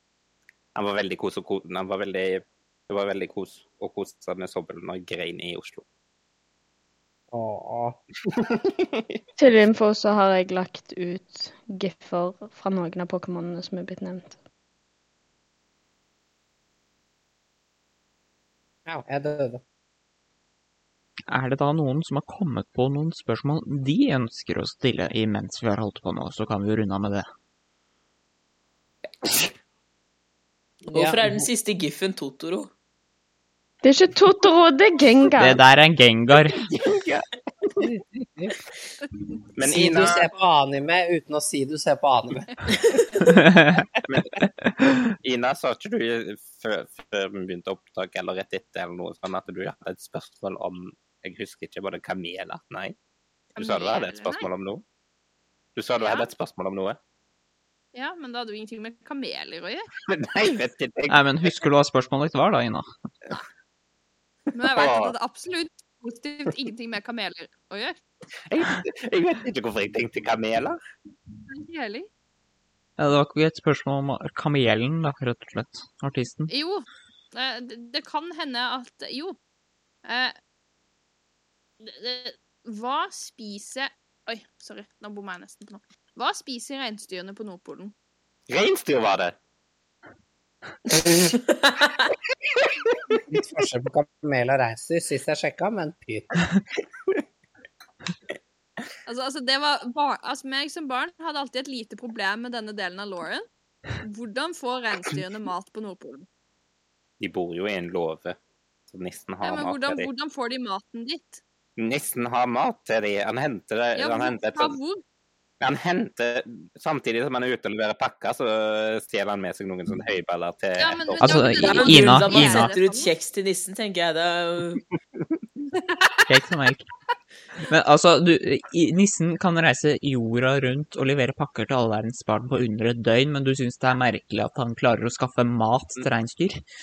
Han var veldig kos og kos. Han var veldig, det var veldig kos å kose seg med sobbel når jeg grein i Oslo. Åh. Til info så har jeg lagt ut giffer fra noen av pokémonene som er blitt nevnt. Au, jeg døde. Er det da noen som har kommet på noen spørsmål de ønsker å stille imens vi har holdt på nå, så kan vi jo runde av med det. Hvorfor er den siste giffen Totoro? Det er ikke Totoro, det er Gengar. Det der er en gengar. Men si Ina- du ser på anime uten å si du ser på anime. Ina, sa ikke du før, før vi begynte opptak eller rett etter eller noe sånn at du hadde et spørsmål om Jeg husker ikke, var det kameler? Nei? Du sa du hadde et spørsmål om noe? Du sa du hadde et spørsmål om noe? Ja, men da hadde jo ingenting med kameler å gjøre. Nei, vet ikke. Nei, men husker du hva spørsmålet ditt var da, Ina? Men jeg vet at det hadde absolutt positivt ingenting med kameler å gjøre. Jeg vet ikke hvorfor jeg tenkte kameler. Det er ikke heller. Ja, det var ikke et spørsmål om kamelen, da, rett og slett. Artisten. Jo, eh, det, det kan hende at Jo. Eh, det, det, hva spiser Oi, sorry. Nå bomma jeg nesten på noe. Hva spiser reinsdyrene på Nordpolen? Reinsdyr var det! Litt forskjell på kamel og reinsdyr sist jeg sjekka, men pyt. Altså, altså, det var bar altså, meg som barn hadde alltid et lite problem med denne delen av Lauren. Hvordan får reinsdyrene mat på Nordpolen? De bor jo i en låve. Så nissen Ja, har men mat hvordan, til dem. hvordan får de maten dit? Nissen har mat til dem. Han henter det Ja, hvor, han Eh, henter et fra sånt- hvor? Han henter, Samtidig som han er ute og leverer pakker, så stjeler han med seg noen sånne høyballer til Ja, men- men Altså, da- I- Det er noen Ina, grunn til at man Ina. setter ut kjeks sånn. til nissen, tenker jeg. Det er jo... Kjeks og melk. Men altså, du, i- nissen kan reise jorda rundt og levere pakker til alle verdens barn på under et døgn, men du syns det er merkelig at han klarer å skaffe mat til reinsdyr?